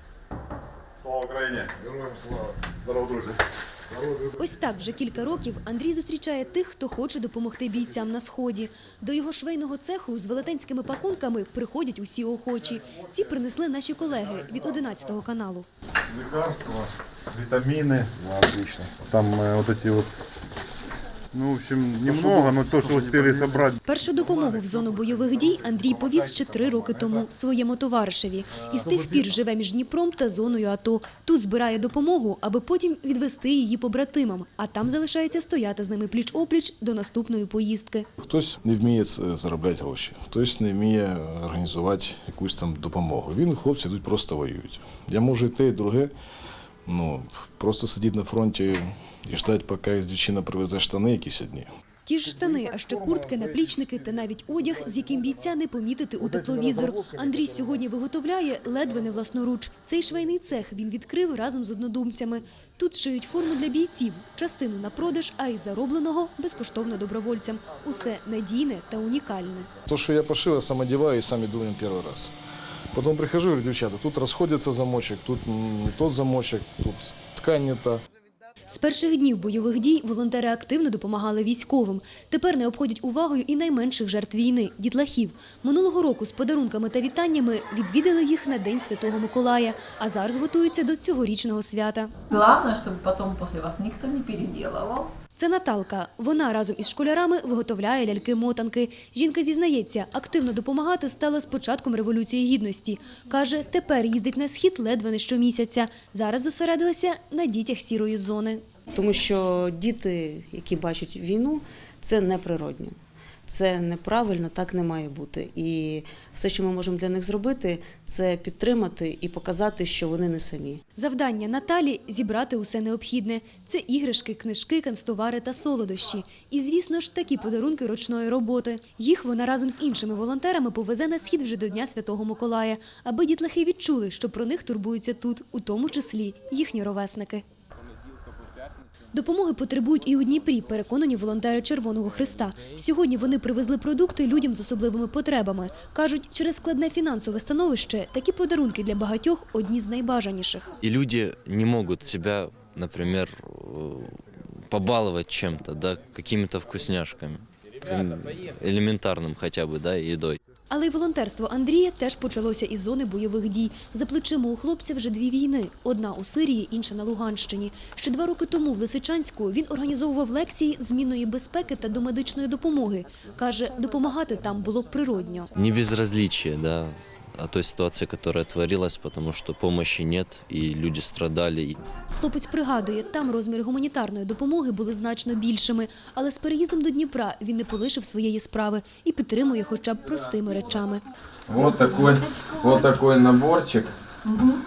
Слава Україні! Героям слава! Здорово, друзі! Ось так вже кілька років Андрій зустрічає тих, хто хоче допомогти бійцям на сході. До його швейного цеху з велетенськими пакунками приходять усі охочі. Ці принесли наші колеги від 11 каналу. Лікарства, вітаміни. Ну, отлично. Там е, от ці от ну, в общем, немного, но то, что успели собрать. Першу допомогу в зону бойових дій Андрій повіз ще три роки тому своєму товаришеві. І з тих пір живе між Дніпром та зоною АТО. Тут збирає допомогу, аби потім відвести її побратимам, а там залишається стояти з ними пліч-опліч до наступної поїздки. Хтось не вміє заробляти гроші, хтось не вміє організувати якусь там допомогу. Він, хлопці, йдуть просто воюють. Я можу і те, і друге. Ну, просто сидіти на фронті і ждати, поки дівчина привезе штани якісь одні. Ті ж штани, а ще куртки, наплічники та навіть одяг, з яким бійця не помітити у тепловізор. Андрій сьогодні виготовляє ледве не власноруч. Цей швейний цех він відкрив разом з однодумцями. Тут шиють форму для бійців, частину на продаж, а із заробленого безкоштовно добровольцям. Усе надійне та унікальне. То, що я пошив, я сам одягаю і сам іду ним перший раз. Потім прихожу говорю, дівчата, тут розходиться замочок, тут не тот замочок, тут ткань не та. З перших днів бойових дій волонтери активно допомагали військовим. Тепер не обходять увагою і найменших жертв війни – дітлахів. Минулого року з подарунками та вітаннями відвідали їх на День Святого Миколая, а зараз готуються до цьогорічного свята. Главное, чтобы потом после вас никто не переделывал. Це Наталка. Вона разом із школярами виготовляє ляльки-мотанки. Жінка зізнається, активно допомагати стала з початком Революції Гідності. Каже, тепер їздить на схід ледве не щомісяця. Зараз зосередилася на дітях сірої зони. Тому що діти, які бачать війну, це неприродньо. Це неправильно, так не має бути. І все, що ми можемо для них зробити, це підтримати і показати, що вони не самі. Завдання Наталі – зібрати усе необхідне. Це іграшки, книжки, канцтовари та солодощі. І, звісно ж, такі подарунки ручної роботи. Їх вона разом з іншими волонтерами повезе на схід вже до Дня Святого Миколая, аби дітлахи відчули, що про них турбуються тут, у тому числі їхні ровесники. Допомоги потребують і у Дніпрі, переконані волонтери Червоного Христа. Сьогодні вони привезли продукти людям з особливими потребами. кажуть, через складне фінансове становище такі подарунки для багатьох одні з найбажаніших. І люди не можуть себе, наприклад, е, побалувати чим-то, да, якими-то вкусняшками, елементарним хоча б да, їдою. Але й волонтерство Андрія теж почалося із зони бойових дій. За плечима у хлопця вже дві війни: одна у Сирії, інша на Луганщині. Ще два роки тому в Лисичанську він організовував лекції змінної безпеки та домедичної допомоги. Каже, допомагати там було природньо. Не безразличие, да, о той ситуации, которая творилась, потому что помощи нет, и люди страдали. Хлопець пригадує, там розміри гуманітарної допомоги були значно більшими, але з переїздом до Дніпра він не полишив своєї справи і підтримує хоча б простими речами. Вот такой, вот такой наборчик.